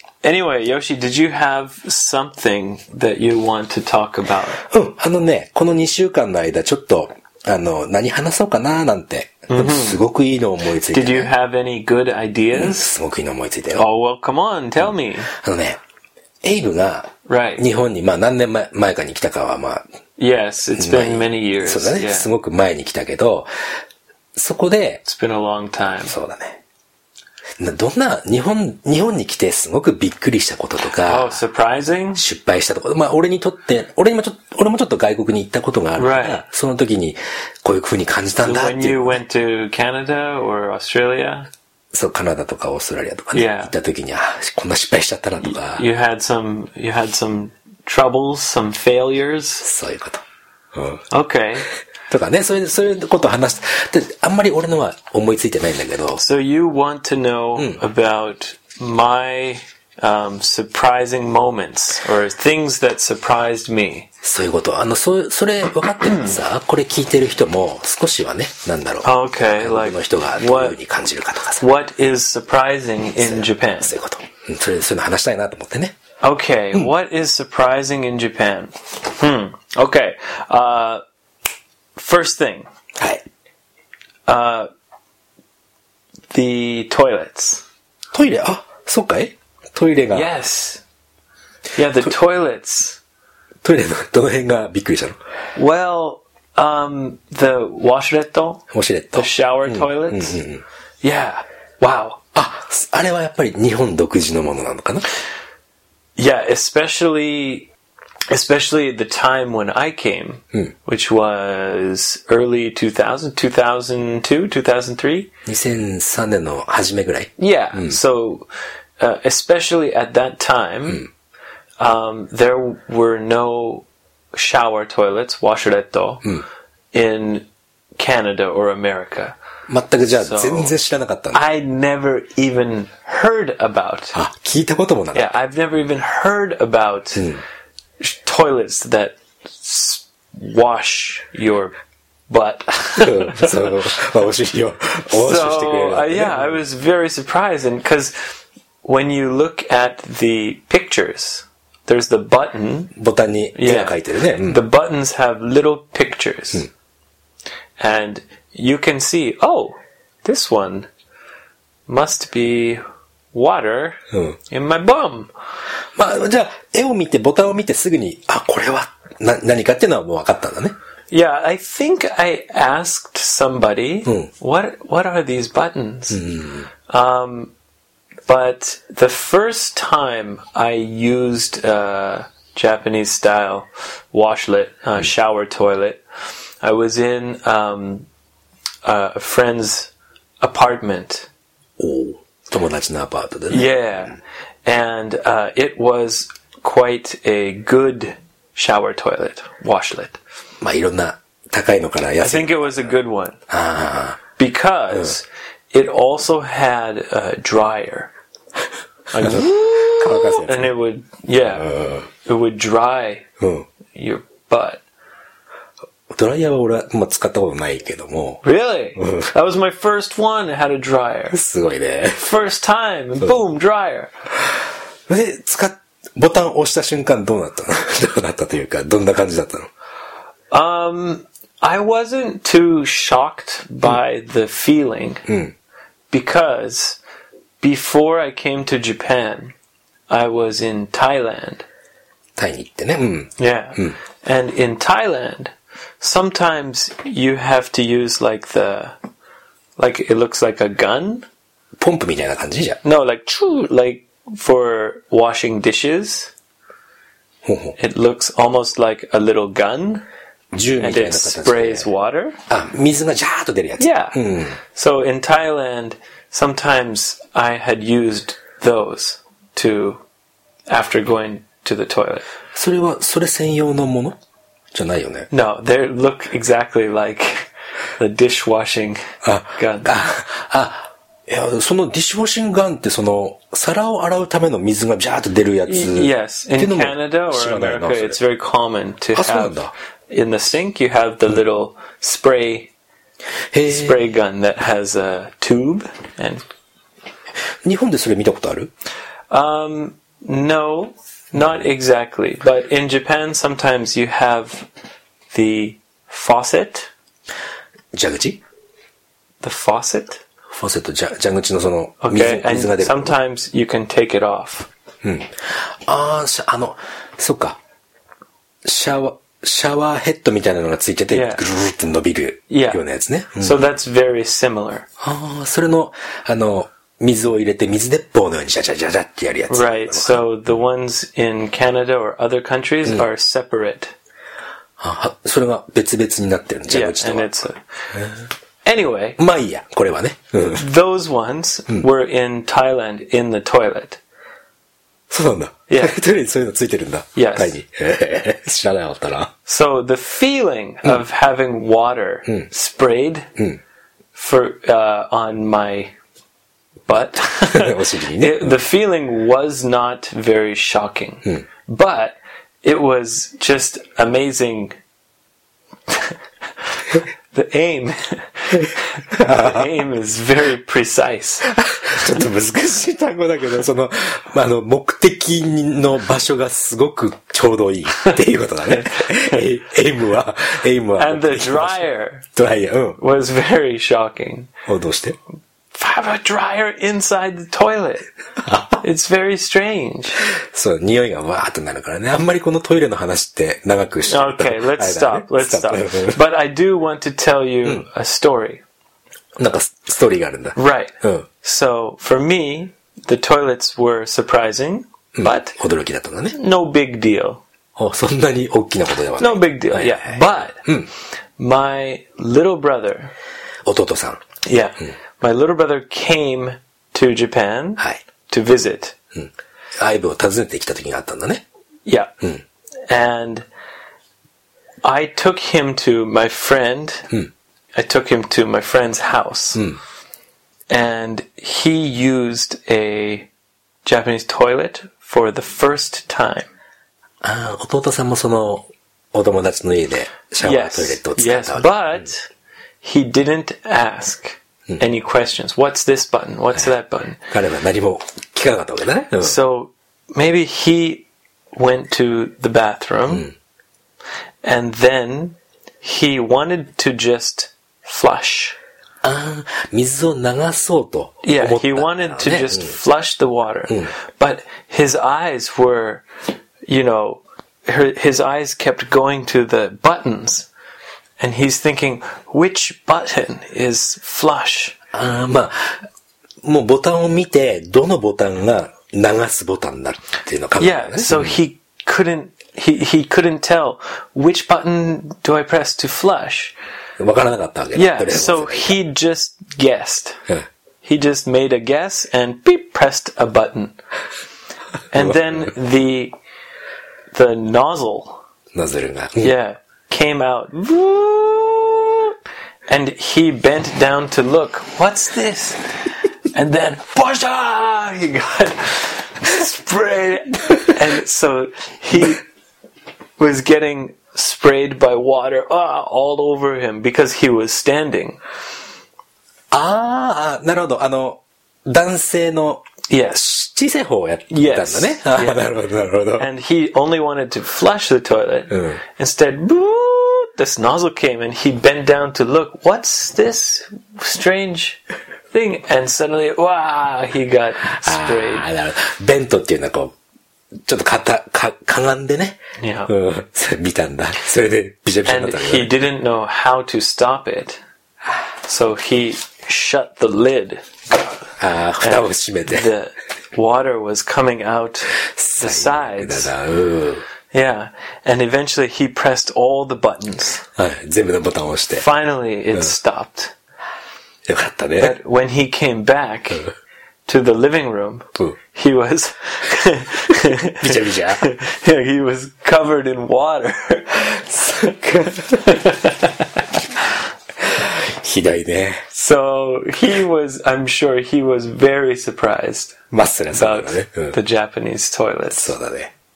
anyway, Yoshi, did you have something that you want to talk about? うん、あのね、この2週間の間、ちょっと、あの、何話そうかななんて、すごくいいの思いついて、 Did you have any good うん ideas? すごくいいの思いついたよ。 Oh well, come on, tell me. あのね、エイブが、 Right. 日本に、まあ何年前前かに来たかは、まあ、 Yes, it's been many そう years. だね、 Yeah, すごく前に来たけど、そこで、 it's been a long time. そうだね。などんな、日本、日本に来てすごくびっくりしたこととか、 Oh, surprising? 失敗したところ、まあ俺にとって、俺にもちょっと、俺もちょっと外国に行ったことがあるから、 Right. その時に、こういう風に感じたんだってい When う。 you went to Canada or Australia, そう、カナダとかオーストラリアとかね、 Yeah. 行った時に、あ、こんな失敗しちゃったなとか、 you had some you had some troubles, some failures. そういうこと。うん。 Okay. とかね、そういう、そういうことを話す。で、あんまり俺のは思いついてないんだけど、 So you want to know about my um, surprising moments or things that surprised me. そういうこと。あの、そう、それ分かってるさ、これ聞いてる人も少しはね、なんだろう。 Okay, 外 like 国の人がどういうふう what に感じるかとかさ。 what is surprising in Japan? そういうこと。うんそれ、そういうの話したいなと思ってね。 Okay, what is surprising in Japan? Hmm. Okay. Uh, first thing, はい。 the toilets. トイレ、あ、そうかいトイレが、 Yes. Yeah, the toilets. トイレのどの辺がびっくりしたの Well, um, the washretto, ウォシュレット the。shower toilets. Yeah. Wow. あ、あれはやっぱり日本独自のものなのかな Yeah, especially, especially at the time when I came, which was early 2000, 2002, 2003. 2003年の初めぐらい。 Yeah. Hmm. So, uh, especially at that time, um, there were no shower toilets, washretto, in Canada or America. 全くじゃあそう全然知らなかったんだ。 I never even heard about. あ、聞いたこともなかっ Yeah, I've never even heard about sh- toilets that s- wash your butt. た。うんそう、まあお尻を、おししてくれる so な uh, んてね yeah, I was very surprised, and because when you look at the pictures, there's the button. ボタンに絵が書いてるね。うん The buttons have little pictures, and you can see. Oh, this one must be water Hmm. in my bum. まあ、じゃあ、絵を見て、ボタンを見てすぐに、あ、これは、な、何かっていうのはもう分かったんだね。 Yeah, I think I asked somebody Hmm. what what are these buttons. Um, but the first time I used uh, Japanese style washlet uh, shower toilet, I was in um, uh, a friend's apartment. おう友達のアパートでね。 Yeah, and uh, it was quite a good shower toilet washlet. まあ、いろんな、高いのから I 安い。 think it was a good one. あ because it also had a dryer あ、乾かすや and it would yeah it would dry つ。うん。 your butt ドライヤーは俺は、まあ、使ったことないけども、 really that was my first one that had a dryer すごいね。 first time and boom dryer で、使っ、ボタンを押した瞬間どうなったの どうなったというか、どんな感じだったの um i wasn't too shocked by the feeling because before i came to japan i was in thailand タイに行ってね。うん。 Yeah. And in Thailand, sometimes you have to use like the like it looks like a gun. ポンプみたいな感じじゃん。 No, like true like for washing dishes. ほうほ It looks almost like a little gun う。銃みたい and な it 形で sprays。water. あ、水がジャーッと出るやつ。 Yeah. うん。 So in Thailand, sometimes I had used those to after going to the toilet. それは、それ専用のものじゃないよね。 No, they look exactly like the dishwashing gun. あ、あ、いや、そのディッシュウォッシングガンってその、皿を洗うための水がジャーッと出るやつ。 Yes, っていう in のも Canada 知 or らないな America, それ it's very common to あ、そうなんだ。 have in the sink. You have the little spray へー spray gun that has a tube, and 日本でそれ見たことある um, no, not exactly. But in Japan, sometimes you have the faucet, 蛇口 the faucet. フォセット蛇蛇口のその水、 Okay, 水が出る。and sometimes you can take it off. ああ、しゃあの、そっか。シャワー、シャワーヘッドみたいなのがついてて、ぐる Yeah. ーって伸びるよ Yeah. うなやつね。うん So that's very similar. ああ、それの、あの、水を入れて水鉄砲のようにジャジャジャジャってやるやつ。 Right, Mm. so the ones in Canada or other countries are separate. あそれが別々になってるの、蛇 Yeah, 口と and は。 it's a, anyway. まあいいや、これはね。うん。 Those ones were in Thailand in the toilet. そうなんだ。いやテレビそういうのついてるんだ。 Yes. タイに。 へー知らなかったな。 So the feeling of having water sprayed for uh, on my butt, お尻にね。 it, the feeling was not very shocking, but it was just amazing. the aim, the aim is very precise. ちょっと難しい単語だけど、 その、まあ、あの、目的の場所がすごくちょうどいいっていうことだ ね。エイエイムは、エイムは。And the dryer ドライヤー、うん。 was very shocking. おどうして have a dryer inside the toilet. it's very strange. そう、匂いがわーっとなるからね。あんまりこのトイレの話って長くしちゃうと Okay, let's あれ stop. だね Let's う stop. ん But I do want to tell you a story. なんかスストーリーがあるんだ。 Right. Oh. So for me, the toilets were surprising, Hmm. but 驚きだったんだね。 no big deal. おそんなに大きなことではない。 No big deal. Yeah. But my little brother, 弟さん。 yeah, my little brother came to Japan はい。 to visit. 愛部を訪ねてきた時があったんだね。 Yeah. And I took him to my friend. I took him to my friend's house. And he used a Japanese toilet for the first time. ああ、弟さんもその、お友達の家でシャワー、トイレッ Yes. トを使っ Yes, たわけ。 but he didn't ask any questions. What's this button? What's that button? 彼は何も聞かなかったわけだね。うん So maybe he went to the bathroom and then he wanted to just flush. あー水を流そうと思ったんだろうね。Yeah, Hmm. he wanted to just flush the water, Mm. but his eyes were, you know, her, his eyes kept going to the buttons, and he's thinking, which button is flush? あーまあ、もうボタンを見て、どのボタンが流すボタンになるっていうのを考えた Yeah, ね。 so he couldn't he he couldn't tell which button do I press to flush. わからなかったわけだ。ど Yeah, れが so ボタン he just guessed. うん He just made a guess and beep pressed a button. And then the the nozzle ノズルが。うん yeah came out and he bent down to look, what's this? And then Basha he got sprayed and so he was getting sprayed by water ah, all over him because he was standing. あーあー、なるほど。あの、男性の Yes. 小さい方をやったんだね。 Yes. あーなるほど、なるほど。 and he only wanted to flush the toilet. Mm. Instead, boo, this nozzle came and he bent down to look. What's this strange thing? And suddenly, wow, he got あ sprayed. ーなるほど。ベントっていうのはこう、ちょっとかた、か、かがんでね。 Yeah. うん。それ見たんだ。それで、びしゃびしゃになっ And たんだ、ね。he didn't know how to stop it. So he shut the lid. ああ、蓋を閉めて。 The water was coming out the だ sides. な、うん。 Yeah. And eventually he pressed all the buttons. はい。全部のボタンを押して。 Finally, it stopped. よかったね。 But when he came back to the living room, Ooh. he was びちゃびちゃ。 yeah, he was covered in water. ひどいね。 so he was, I'm sure, he was very surprised マッスラさん about だね。うん the Japanese toilets. そうだね。